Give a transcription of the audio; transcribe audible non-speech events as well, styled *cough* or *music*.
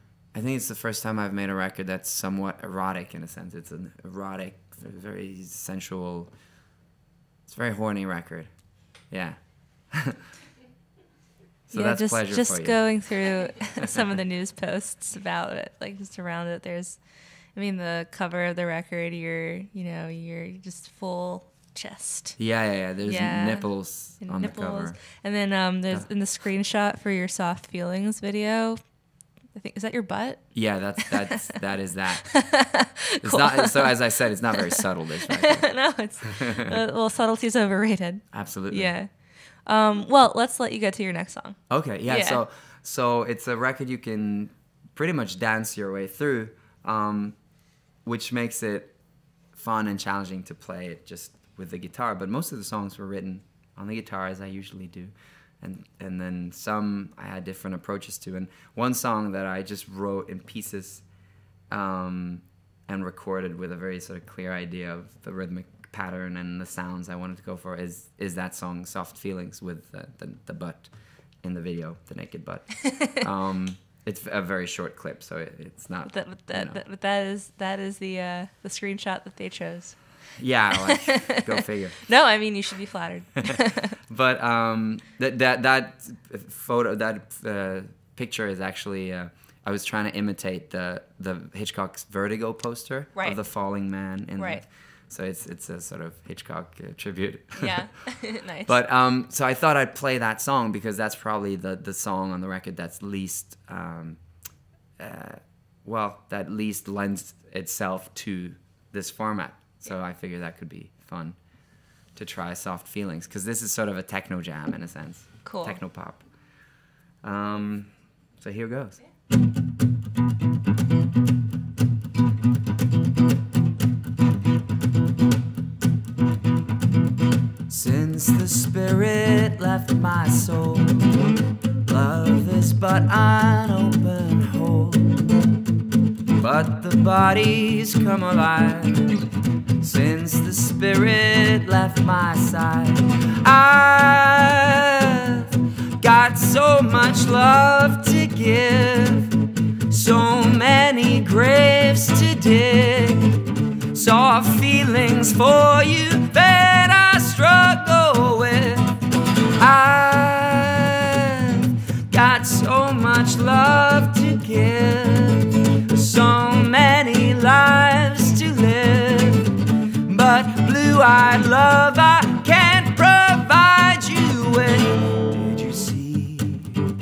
I think it's the first time I've made a record that's somewhat erotic in a sense. It's an erotic, very sensual. It's a very horny record. Yeah. *laughs* so yeah, that's just pleasure just going through *laughs* some of the news posts about it, like just around it. There's, I mean, the cover of the record. You're, you know, you're just full chest. Yeah, yeah, yeah. There's Yeah. nipples and on nipples. the cover. And then um, there's Yeah. in the screenshot for your soft feelings video. I think is that your butt? Yeah, that's that's *laughs* that is that. *laughs* It's Cool. not so as I said, it's not very subtle. This *laughs* no, it's uh, well, subtlety's overrated. Absolutely. Yeah. Um, well, let's let you get to your next song. Okay, yeah, Yeah. So so it's a record you can pretty much dance your way through, um, which makes it fun and challenging to play it just with the guitar. But most of the songs were written on the guitar as I usually do. And and then some I had different approaches to. And one song that I just wrote in pieces um, and recorded with a very sort of clear idea of the rhythmic pattern and the sounds I wanted to go for is is that song "Soft Feelings" with the, the, the butt in the video, the naked butt. *laughs* um, it's a very short clip, so it, it's not. That, you that, know. but that is that is the uh, the screenshot that they chose. Yeah, like, go *laughs* figure. No, I mean you should be flattered. *laughs* *laughs* But um, that that that photo that uh, picture is actually. Uh, I was trying to imitate the the Hitchcock's Vertigo poster Right. of the falling man in Right. the, so it's it's a sort of Hitchcock uh, tribute. yeah, nice. But um, so I thought I'd play that song because that's probably the the song on the record that's least, um, uh, well, that least lends itself to this format. So I figured that could be fun to try soft feelings because this is sort of a techno jam in a sense, Cool. techno pop. Um, so here goes. Since the spirit left my soul, love is but an open hole. But the bodies come alive since the spirit left my side. I've got so much love to give, so many graves to dig soft feelings for you that I struggle with. I've got so much love to give, so many lives. But blue eyed love, I can't provide you with. Did you see